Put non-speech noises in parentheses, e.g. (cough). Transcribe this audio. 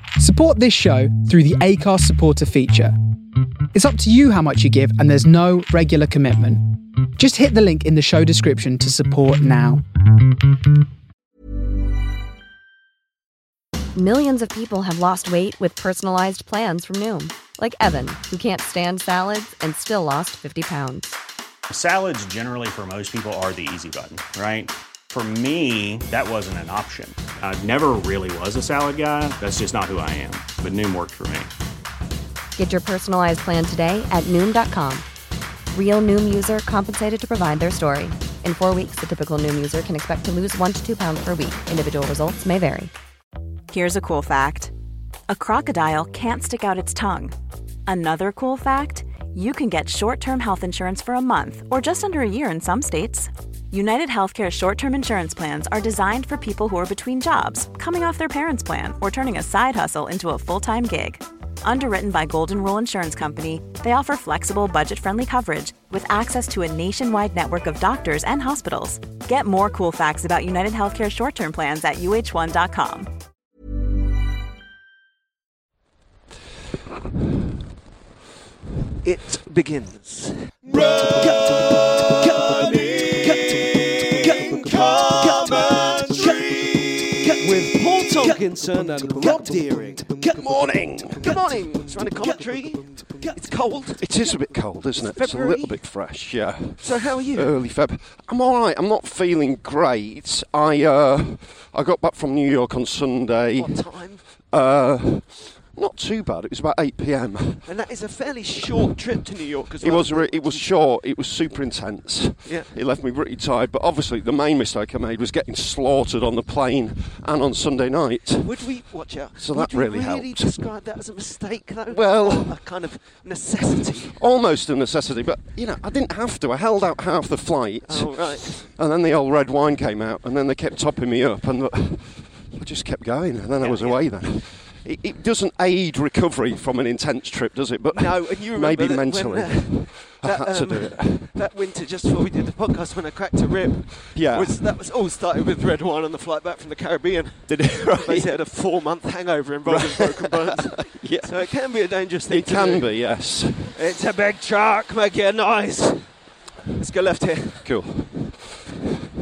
Support this show through the ACARS supporter feature. It's up to you how much you give, and there's no regular commitment. Just hit the link in the show description to support now. Millions of people have lost weight with personalized plans from Noom, like Evan, who can't stand salads and still lost 50 pounds. Salads, generally, for most people, are the easy button, right? For me, that wasn't an option. I never really was a salad guy. That's just not who I am. But Noom worked for me. Get your personalized plan today at Noom.com. Real Noom user compensated to provide their story. In four weeks, the typical Noom user can expect to lose one to two pounds per week. Individual results may vary. Here's a cool fact a crocodile can't stick out its tongue. Another cool fact you can get short term health insurance for a month or just under a year in some states. United Healthcare short term insurance plans are designed for people who are between jobs, coming off their parents' plan, or turning a side hustle into a full time gig. Underwritten by Golden Rule Insurance Company, they offer flexible, budget friendly coverage with access to a nationwide network of doctors and hospitals. Get more cool facts about United Healthcare short term plans at uh1.com. It begins. With Paul Tomkinson and Rob Deering. Good morning. Good morning. It's around the commentary. It's cold. It is a bit cold, isn't it? It's a February. little bit fresh, yeah. So how are you? Early Feb. I'm all right. I'm not feeling great. I uh, I got back from New York on Sunday. What time? Uh, not too bad. It was about 8 p.m. And that is a fairly short trip to New York as It well. was re- it was short. It was super intense. Yeah. It left me pretty tired. But obviously, the main mistake I made was getting slaughtered on the plane and on Sunday night. Would we watch out? So Would that you really really helped. describe that as a mistake, though. Well- Or a kind of necessity. Almost a necessity, but you know, I didn't have to. I held out half the flight. Oh, right. And then the old red wine came out, and then they kept topping me up, and I just kept going, and then I was away then. It, it doesn't aid recovery from an intense trip, does it? But No, and you remember maybe that when, mentally, uh, (laughs) I that, had to um, do it. That winter, just before we did the podcast, when I cracked a rib, Yeah. was, that was all started with red wine on the flight back from the Caribbean. Did (laughs) it? Right. Basically, had a four-month hangover involving broken (laughs) bones. Yeah. So it can be a dangerous thing. It to can do. be, yes. It's a big truck. Make it noise. Let's go left here. Cool.